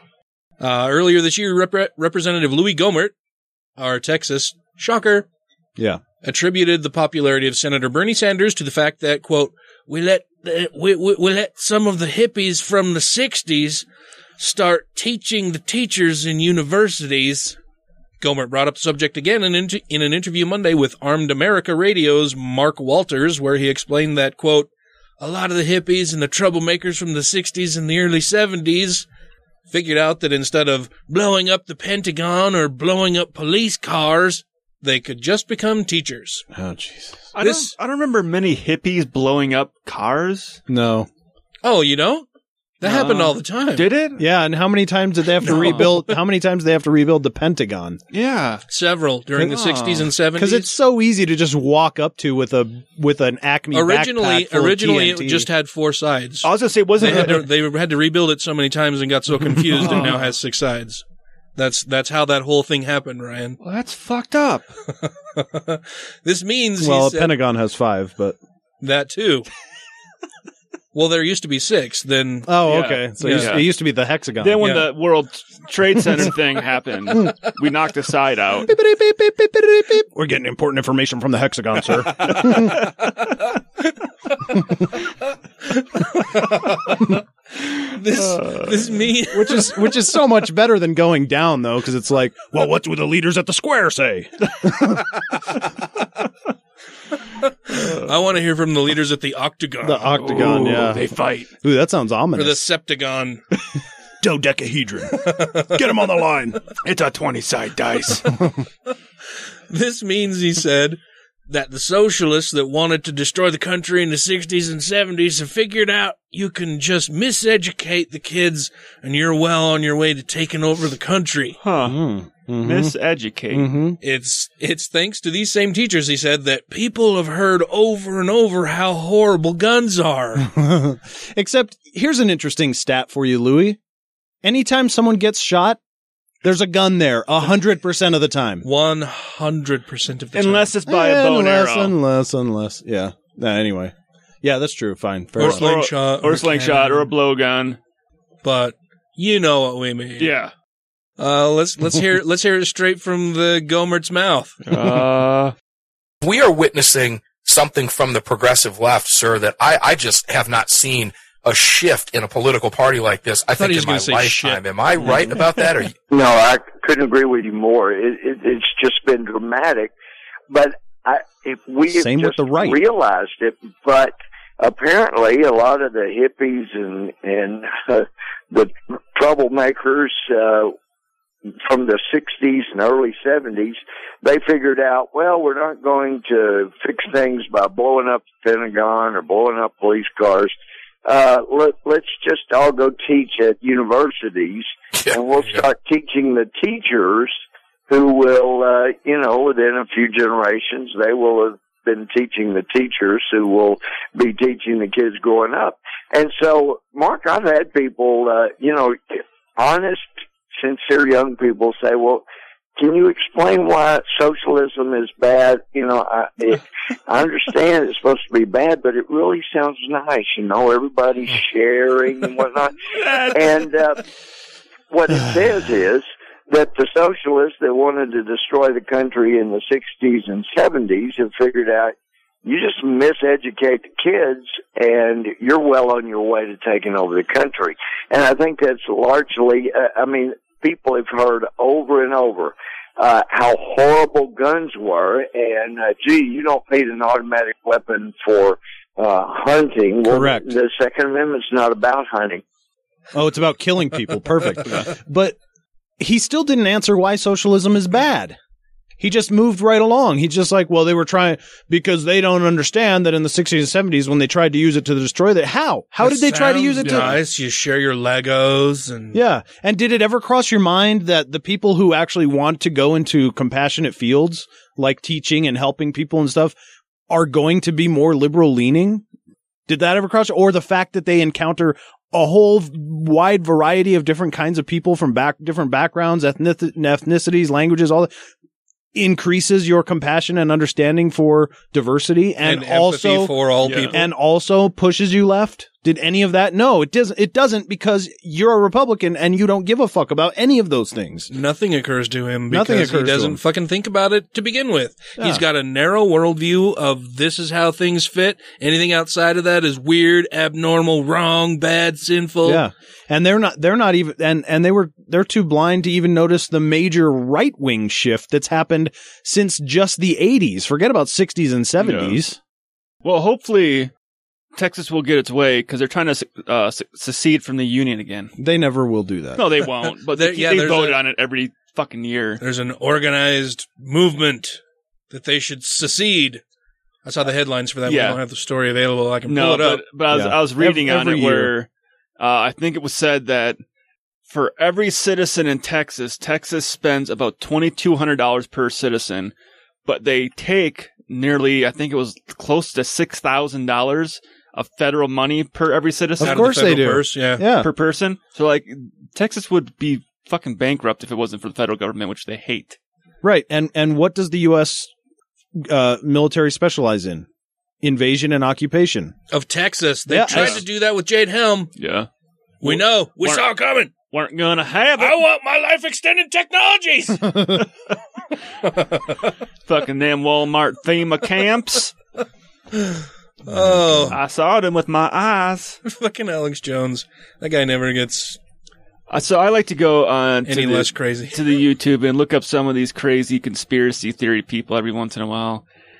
uh, earlier this year, Rep- Representative Louis Gohmert, our Texas shocker, Yeah. attributed the popularity of Senator Bernie Sanders to the fact that, quote, we let, the, we, we, we let some of the hippies from the 60s start teaching the teachers in universities. Gomert brought up the subject again in, inter- in an interview Monday with Armed America Radio's Mark Walters, where he explained that, quote, a lot of the hippies and the troublemakers from the 60s and the early 70s figured out that instead of blowing up the Pentagon or blowing up police cars, they could just become teachers. Oh, jeez. I don't, I don't remember many hippies blowing up cars. No. Oh, you know? That happened all the time. Did it? Yeah, and how many times did they have to rebuild? How many times did they have to rebuild the Pentagon? Yeah. Several during the 60s and 70s. Because it's so easy to just walk up to with a with an Acme originally backpack full of originally it TNT. just had four sides. I was gonna say wasn't they had, to, it- they had to rebuild it so many times and got so confused and now has six sides. That's that's how that whole thing happened, Ryan. Well, that's fucked up. This means he well, a said- Pentagon has five, but that too. well, there used to be six. Then oh, okay. So it used- it used to be the hexagon. Then when the World Trade Center thing happened, we knocked a side out. We're getting important information from the hexagon, sir. this this me, Uh, which is which is so much better than going down though, because it's like, well, what do the leaders at the square say? I want to hear from the leaders at the Octagon. The octagon, Ooh, yeah, they fight. Ooh, that sounds Or ominous. the Septagon. Dodecahedron. Get him on the line. It's a 20 side dice. This means, he said, that the socialists that wanted to destroy the country in the 60s and 70s have figured out you can just miseducate the kids and you're well on your way to taking over the country. Huh. Miseducate. Mm-hmm. It's it's thanks to these same teachers, he said, that people have heard over and over how horrible guns are. Except here's an interesting stat for you, Louis. Anytime someone gets shot, there's a gun there a hundred percent of the time. One hundred percent of the Unless it's by a bow and Eh, unless, arrow. unless, unless, yeah. Nah, anyway, yeah, that's true. Fine, fair enough. slingshot, Or, or slingshot, cannon. or a blowgun. but you know what we mean. Yeah. Uh, let's let's hear let's hear it straight from the Gomert's mouth. Uh, we are witnessing something from the progressive left, sir, that I, I just have not seen a shift in a political party like this. I, thought think in he was my gonna say lifetime. shit. Am I right about that? Or No, I couldn't agree with you more. It, it, it's just been dramatic, but I, if we have Same with just the right. realized it, but apparently a lot of the hippies and and uh, the troublemakers uh, from the 60s and early 70s, they figured out, well, we're not going to fix things by blowing up the Pentagon or blowing up police cars. Uh, let, let's just all go teach at universities and we'll start teaching the teachers who will, uh, you know, within a few generations, they will have been teaching the teachers who will be teaching the kids growing up. And so, Mark, I've had people, uh, you know, honest, sincere young people say, well, can you explain why socialism is bad? You know, I, it, I understand it's supposed to be bad, but it really sounds nice. You know, everybody's sharing and whatnot. and uh, what it says is that the socialists that wanted to destroy the country in the 60s and 70s have figured out you just miseducate the kids and you're well on your way to taking over the country. And I think that's largely, uh, I mean, people have heard over and over, uh, how horrible guns were and, uh, gee, you don't need an automatic weapon for, uh, hunting. Correct. Well, the Second Amendment's not about hunting. Oh, it's about killing people. Perfect. but he still didn't answer why socialism is bad. He just moved right along. He's just like, well, they were trying because they don't understand that in the 60s and 70s when they tried to use it to destroy that. How? How did they try to use it to? Nice. You share your Legos and Yeah. And did it ever cross your mind that the people who actually want to go into compassionate fields, like teaching and helping people and stuff, are going to be more liberal leaning? Did that ever cross? Or the fact that they encounter a whole wide variety of different kinds of people from back, different backgrounds, ethnic, ethnicities, languages, all that increases your compassion and understanding for diversity and, And empathy also for all Yeah. people. and also pushes you left did any of that no it doesn't it doesn't because you're a republican and you don't give a fuck about any of those things nothing occurs to him because Nothing occurs he to doesn't him. fucking think about it to begin with. He's Yeah. got a narrow worldview of this is how things fit. Anything outside of that is weird, abnormal, wrong, bad, sinful. Yeah. And they're not they're not even and and they were they're too blind to even notice the major right wing shift that's happened since just the 80s. Forget about 60s and 70s. Well, hopefully Texas will get its way because they're trying to se- uh, se- secede from the union again. They never will do that. No, they won't. But they, There- yeah, they there's voted a- on it every fucking year. There's an organized movement that they should secede. I saw the headlines for that. Yeah. We don't have the story available. I can no, pull it but, up. but I was, I was Every- reading on every it year. where uh, I think it was said that for every citizen in Texas, Texas spends about twenty two hundred dollars per citizen, but they take nearly I think it was close to six thousand dollars of federal money per every citizen. Of Out of the course they federal do. purse, yeah. Yeah. per person. So like Texas would be fucking bankrupt if it wasn't for the federal government, which they hate. Right. And and what does the US uh military specialize in? Invasion and occupation. Of Texas. They Yeah, tried I- to do that with Jade Helm. Yeah. We know. We saw it coming. Weren't gonna have it. I want my life extended technologies. fucking them Walmart FEMA camps. Oh, I saw them with my eyes. Fucking Alex Jones. That guy never gets. Uh, so I like to go on to Any the, less crazy. to the YouTube and look up some of these crazy conspiracy theory people every once in a while.